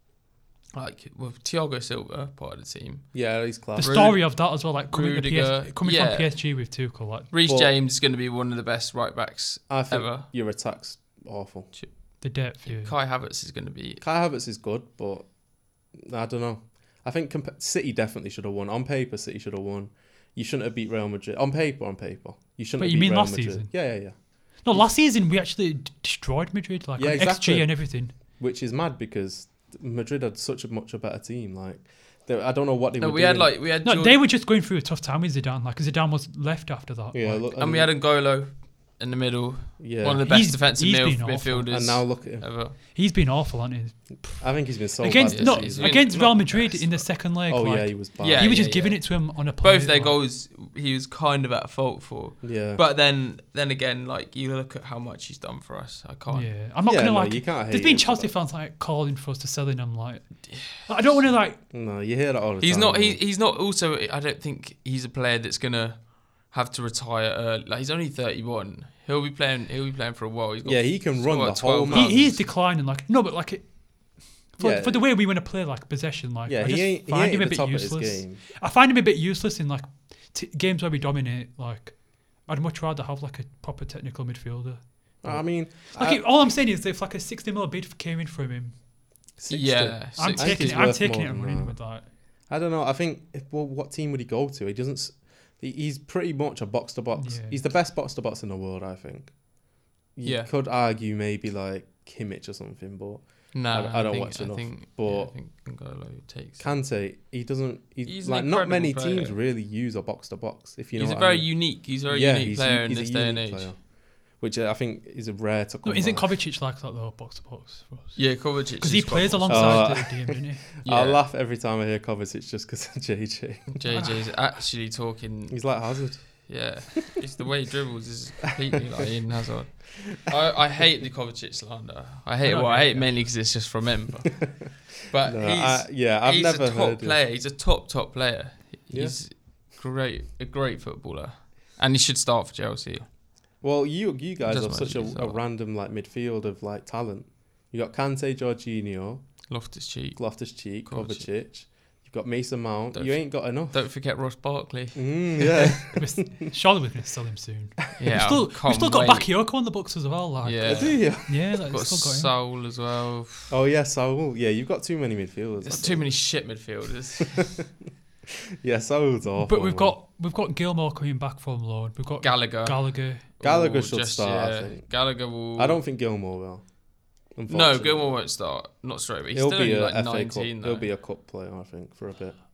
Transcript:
like with Thiago Silva part of the team. Yeah, he's class. The story of that as well, like coming, to Rudiger, PS- coming yeah. from PSG with Tuchel, like Reece But- James is going to be one of the best right backs I think ever. your attack's awful. the depth. Yeah. Kai Havertz is going to be. Kai Havertz is good, but I don't know. I think comp- City definitely should have won. On paper, City should have won. You shouldn't have beat Real Madrid. On paper, on paper, you shouldn't. But have you beat mean Real last Madrid. season? Yeah, yeah, yeah. No, last season we actually d- destroyed Madrid, like Yeah, on exactly. XG and everything. Which is mad because Madrid had such a much a better team. Like, they, I don't know what they No, were. we had doing. like we had No, Jordan- they were just going through a tough time with Zidane, like 'cause Zidane was left after that. yeah, like, look, and we had N'Golo in the middle, yeah. one of the best He's- defensive he's mil- been awful. midfielders and now look at him. ever. he's been awful, hasn't he? I think he's been so against bad this no, this season. again- against Not the Real Madrid best, in the like- second leg. oh like, yeah, he was bad. Yeah, he was yeah, just giving yeah. it to him on a plate. Both their like, goals, he was kind of at fault for. yeah. But then, then again, like you look at how much he's done for us. I can't. Yeah, I'm not yeah, gonna no, like. you can't hate There's been him for Chelsea that. fans like calling for us to sell him. I'm like, I don't want to like. No, you hear that all the He's time. not. man. He, he's not. Also, I don't think he's a player that's gonna have to retire. Early. Like he's only 31. He'll be playing. He'll be playing for a while. He's got, Yeah, he can he's run got the whole 12 match. He, months. he is declining. Like no, but like it. For, Um, Yeah. for the way we want to play, like possession, like yeah, I just he ain't. He find ain't him at a the bit top useless. of his game. I find him a bit useless in like t- games where we dominate. Like, I'd much rather have like a proper technical midfielder. I mean, Like, all I'm saying is if like a 60 mil bid came in from him, I, Yeah, 60. I'm think taking he's it. I'm worth taking more it and than uh, running that. with that. I don't know. I think if, well, what team would he go to? He doesn't. s- he- He's pretty much a box to box. Yeah. He's the best box to box in the world. I think. You Yeah. could argue maybe like Kimmich or something, but No, I- I I, don't think, watch I enough, think, but- yeah, I think N'Golo takes. it. Kante, he doesn't. He, He's an like not many incredible teams player. really use a box to box. If you know, he's a what very I mean. unique. He's a very Yeah, unique he's- player in he's a this day and age. unique player, which uh, I think is a rare to No, come. isn't by. Kovacic like that though, box to box for us? Yeah, Kovacic. Because he is quite plays awesome. alongside Oh. the DM, doesn't he? I Yeah. laugh every time I hear Kovacic just because of JJ. JJ's actually talking. He's like Hazard. Yeah, it's the way he dribbles is completely like Eden Hazard. I, I hate the Kovacic slander. I hate. I don't Well, I hate hate it. mainly because it's just from him. But, but No, Uh, he's I, yeah, I've he's never a heard. top him. player. He's a top top player. Yeah. He's great, a great footballer, and he should start for Chelsea. Well, you you guys Doesn't have matter such a, if he's a out. random like midfield of like talent. You got Kante, Jorginho, Loftus cheek. Loftus Cheek, Kovacic. Kovacic. You've got Mason Mount. Don't you f- ain't got enough. Don't forget Ross Barkley. Mm, yeah, We're s- Surely we're going to sell him soon. Yeah, we've I still, we've can't still got wait. Bakayoko on the books as well. Like, Yeah. do you? yeah, like, Got we've still got him. Soul as well. Oh yeah, Saul. Yeah, you've got too many midfielders. There's I too think. many shit midfielders. Yeah, Saul's awful. but we've man. got we've got Gilmore coming back from Lord. We've got Gallagher. Gallagher. Gallagher should start, I think. Gallagher will. I don't think Gilmore will. No, unfortunately. Gilmore won't start. Not straight away. He's He'll still be only a like FA 19 Cup. though. He'll be a cup player, I think, for a bit.